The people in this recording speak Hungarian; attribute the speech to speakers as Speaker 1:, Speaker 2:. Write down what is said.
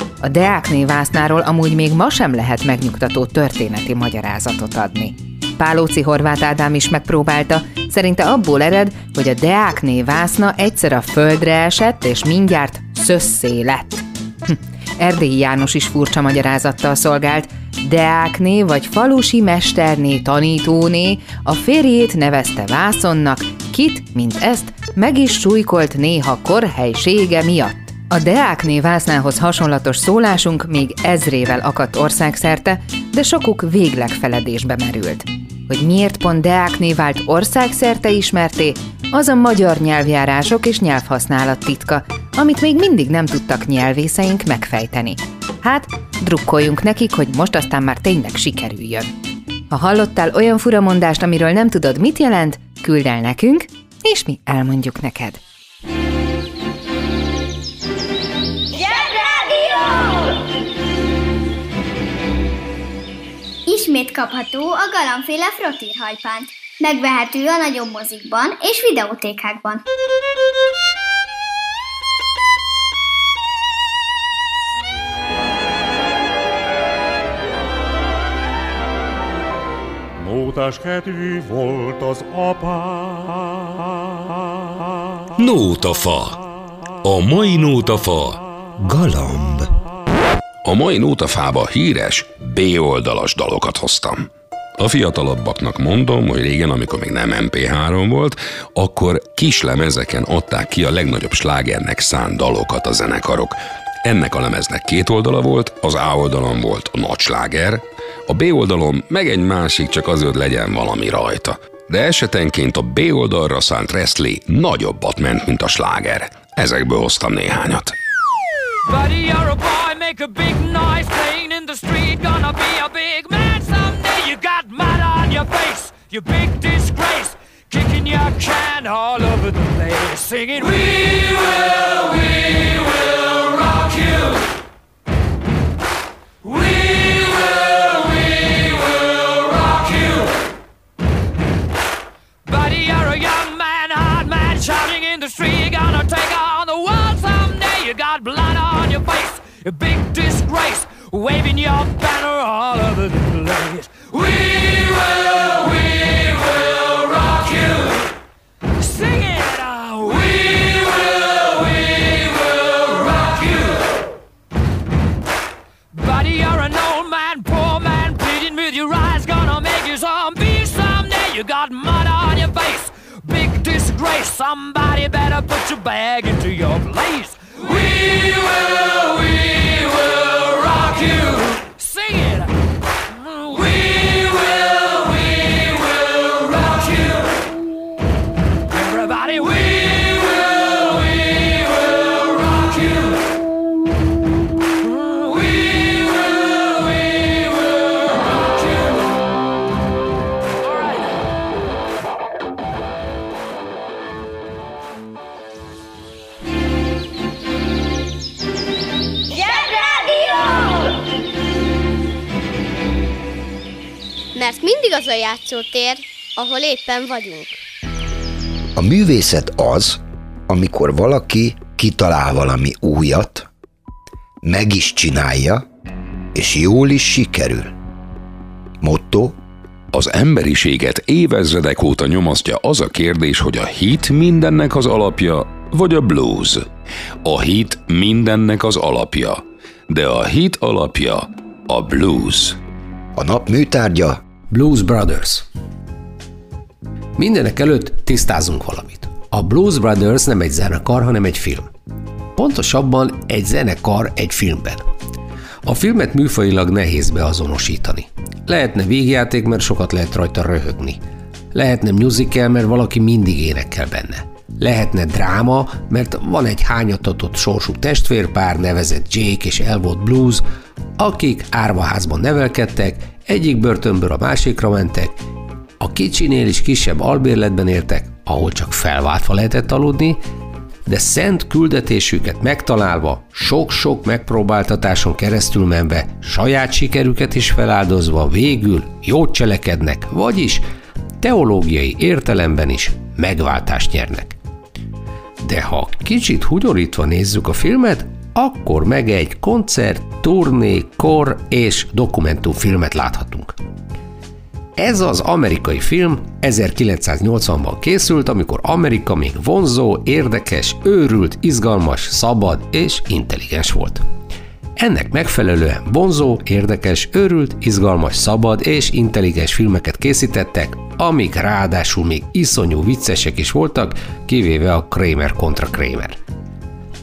Speaker 1: A Deákné vásznáról amúgy még ma sem lehet megnyugtató történeti magyarázatot adni. Pálóci Horváth Ádám is megpróbálta, szerinte abból ered, hogy a Deákné vászna egyszer a földre esett, és mindjárt szösszé lett. Hm. Erdélyi János is furcsa magyarázattal szolgált, Deákné vagy falusi mesterné tanítóné a férjét nevezte vászonnak, kit, mint ezt, meg is súlykolt néha korhelysége miatt. A Deákné vásznához hasonlatos szólásunk még ezrével akadt országszerte, de sokuk végleg feledésbe merült. Hogy miért pont Deákné vált országszerte ismerté, az a magyar nyelvjárások és nyelvhasználat titka, amit még mindig nem tudtak nyelvészeink megfejteni. Hát, drukkoljunk nekik, hogy most aztán már tényleg sikerüljön. Ha hallottál olyan furamondást, amiről nem tudod, mit jelent, küld el nekünk, és mi elmondjuk neked.
Speaker 2: Ismét kapható a galambféle frottírhajpánt. Megvehető a nagyobb mozikban és videótékákban.
Speaker 3: Nótás kedvű volt az apám.
Speaker 4: Nótafa. A mai nótafa galamb. A mai nótafába híres B-oldalas dalokat hoztam. A fiatalabbaknak mondom, hogy régen, amikor még nem MP3 volt, akkor kis lemezeken adták ki a legnagyobb slágernek szánt dalokat a zenekarok. Ennek a lemeznek két oldala volt, az A oldalon volt a nagy sláger, a B oldalon meg egy másik, csak azért legyen valami rajta. De esetenként a B oldalra szánt Wrestling nagyobbat ment, mint a sláger. Ezekből hoztam néhányat.
Speaker 5: Buddy, you're a boy, make a big noise playing in the street. Gonna be a big man someday. You got mud on your face, you big disgrace. Kicking your can all over the place, singing, We will, we will rock you. We will, we will rock you. Buddy, you're a young man, hard man, shouting in the street. Gonna take on the world someday. You got blood face, a big disgrace, waving your banner all over the place. We will, we will rock you. Sing it out. We will, we will rock you. Buddy, you're an old man, poor man, pleading with your eyes, gonna make you zombie someday. You got mud on your face, big disgrace. Somebody better put your bag into your place. We will.
Speaker 6: Az a játszótér, ahol éppen vagyunk.
Speaker 7: A művészet az, amikor valaki kitalál valami újat, meg is csinálja, és jól is sikerül. Motto,
Speaker 4: Az emberiséget évezredek óta nyomasztja az a kérdés, hogy a hit mindennek az alapja, vagy a blues. A hit mindennek az alapja, de a hit alapja a blues.
Speaker 7: a nap műtárgya,
Speaker 8: Blues Brothers. Mindenek előtt tisztázunk valamit. A Blues Brothers nem egy zenekar, hanem egy film. Pontosabban egy zenekar egy filmben. A filmet műfajilag nehéz beazonosítani. Lehetne végjáték, mert sokat lehet rajta röhögni. Lehetne musical, mert valaki mindig énekel benne. Lehetne dráma, mert van egy hányatatott sorsú testvérpár nevezett Jake és Elwood Blues, akik árvaházban nevelkedtek, egyik börtönből a másikra mentek, a kicsinél is kisebb albérletben éltek, ahol csak felváltva lehetett aludni, de szent küldetésüket megtalálva, sok-sok megpróbáltatáson keresztül menve, saját sikerüket is feláldozva végül jót cselekednek, vagyis teológiai értelemben is megváltást nyernek. De ha kicsit hugyorítva nézzük a filmet, akkor meg egy koncert, turné, kor és dokumentumfilmet láthatunk. Ez az amerikai film 1980-ban készült, amikor Amerika még vonzó, érdekes, őrült, izgalmas, szabad és intelligens volt. Ennek megfelelően vonzó, érdekes, őrült, izgalmas, szabad és intelligens filmeket készítettek, amik ráadásul még iszonyú viccesek is voltak, kivéve a Kramer kontra Kramer.